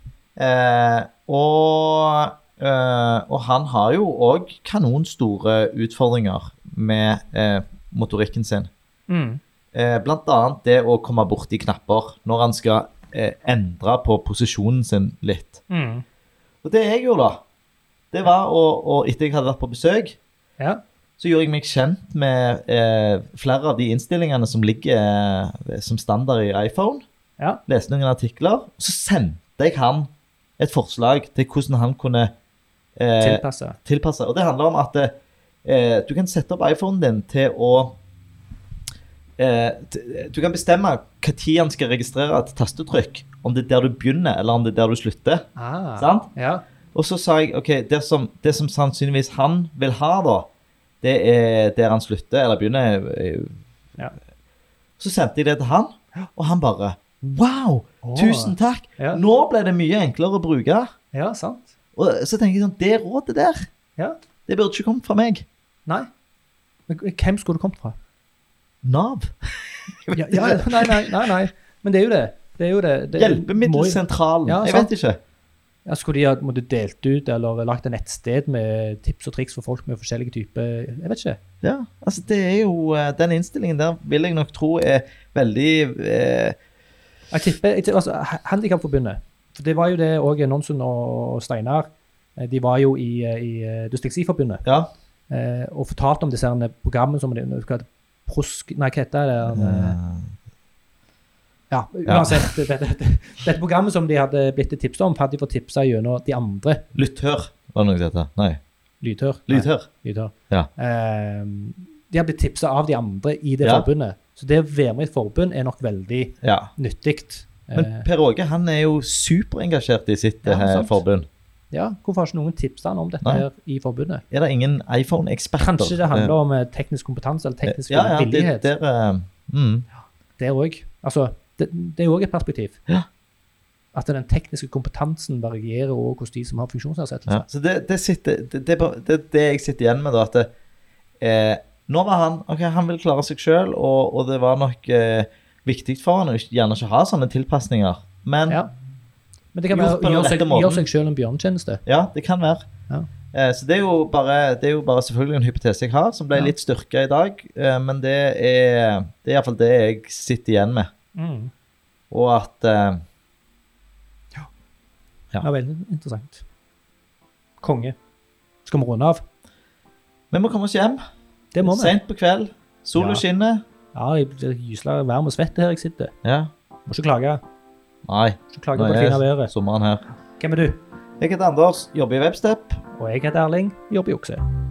Eh, og, eh, og han har jo òg kanonstore utfordringer med eh, motorikken sin. Mm. Eh, blant annet det å komme borti knapper når han skal eh, endre på posisjonen sin litt. Mm. Og det jeg gjorde, da, det var å, å Etter jeg hadde vært på besøk, Ja. så gjorde jeg meg kjent med eh, flere av de innstillingene som ligger eh, som standard i iPhone. Ja. Leste noen artikler. og Så sendte jeg han et forslag til hvordan han kunne eh, Tilpasse. tilpasse. Og det handler om at eh, du kan sette opp iPhonen din til å eh, t- Du kan bestemme hva tid han skal registrere et tastetrykk. Om det er der du begynner, eller om det er der du slutter. Ah. Sant? Ja. Og så sa jeg ok, det som, det som sannsynligvis han vil ha, da, det er der han slutter eller begynner. eh, Ja. Så sendte jeg det til han, og han bare Wow! Åh. Tusen takk! Ja. Nå ble det mye enklere å bruke. ja, sant. Og så tenker jeg sånn Det rådet der, Ja. det burde ikke kommet fra meg. Nei. Men hvem skulle det kommet fra? Nav. Ja, ja, nei, nei, nei, nei. Men det er jo det. det, er jo det. det må jo- Hjelpemiddelsentralen. Ja, jeg sant. vet ikke. Ja, skulle de ha måtte delt ut eller lagt et nettsted med tips og triks for folk med forskjellige typer Jeg vet ikke. Ja, altså det er jo eh, Den innstillingen der vil jeg nok tro er veldig eh, Jeg tipper, jeg tipper altså, Ha- Handikapforbundet. For det var jo det òg Nonsen og Steinar. eh, De var jo i, eh, i eh, Dysleksiforbundet Ja. eh, og fortalte om disse herne programmene som de hva, Prosk... Nei, hva heter det? eh, Mm. Ja, uansett. Dette, dette, dette programmet som de hadde blitt tipset om, hadde de fått tipsa gjennom de andre. Lytthør, var det noe som heter. Nei. Lydhør. Nei, Lydhør. lydhør. Ja. Eh, de har blitt tipsa av de andre i det Ja. forbundet. Så det å være med i et forbund er nok veldig Ja. nyttig. Men Eh, Per Åge han er jo superengasjert i sitt Ja, eh, sant. forbund. ja, hvorfor har ikke noen tipsa han om dette Nei. her i forbundet? Er det ingen iPhone-eksperter? Kanskje det handler om eh, teknisk kompetanse eller teknisk ja, ja, det, villighet. der, eh, mm, Der òg. Altså, det, det er jo òg et perspektiv. Ja. At den tekniske kompetansen varierer også hos de som har ja. funksjonsnedsettelse. Så det, det, sitter, det, det, er bare- det, det jeg sitter igjen med, da, at det, eh, nå var han ok, han vil klare seg sjøl, og, og det var nok eh, viktig for han å ikke- gjerne ikke ha sånne tilpasninger. Men ja. Ja. Men det kan Gjort være på den gjør rette seg, måten. gjør seg selv en bjørnetjeneste. det kan være. Ja. Eh, Så det er, jo bare, det er jo bare selvfølgelig en hypotese jeg har, som ble Ja. litt styrka i dag. eh, Men det er, det er iallfall det jeg sitter igjen med. Mm. Og at eh, Ja. Ja. veldig interessant. Konge. Skal vi runde av? vi må komme oss hjem Det må vi. seint på kveld. Sola Ja. skinner. Ja, jeg blir gysla varm og svett her jeg sitter. Ja. Må ikke klage. Nei, Må ikke klage nå på det fine er været. sommeren her. Hvem er du? Jeg heter Anders, jobber i Webstep. Og jeg heter Erling. Jobber i okse.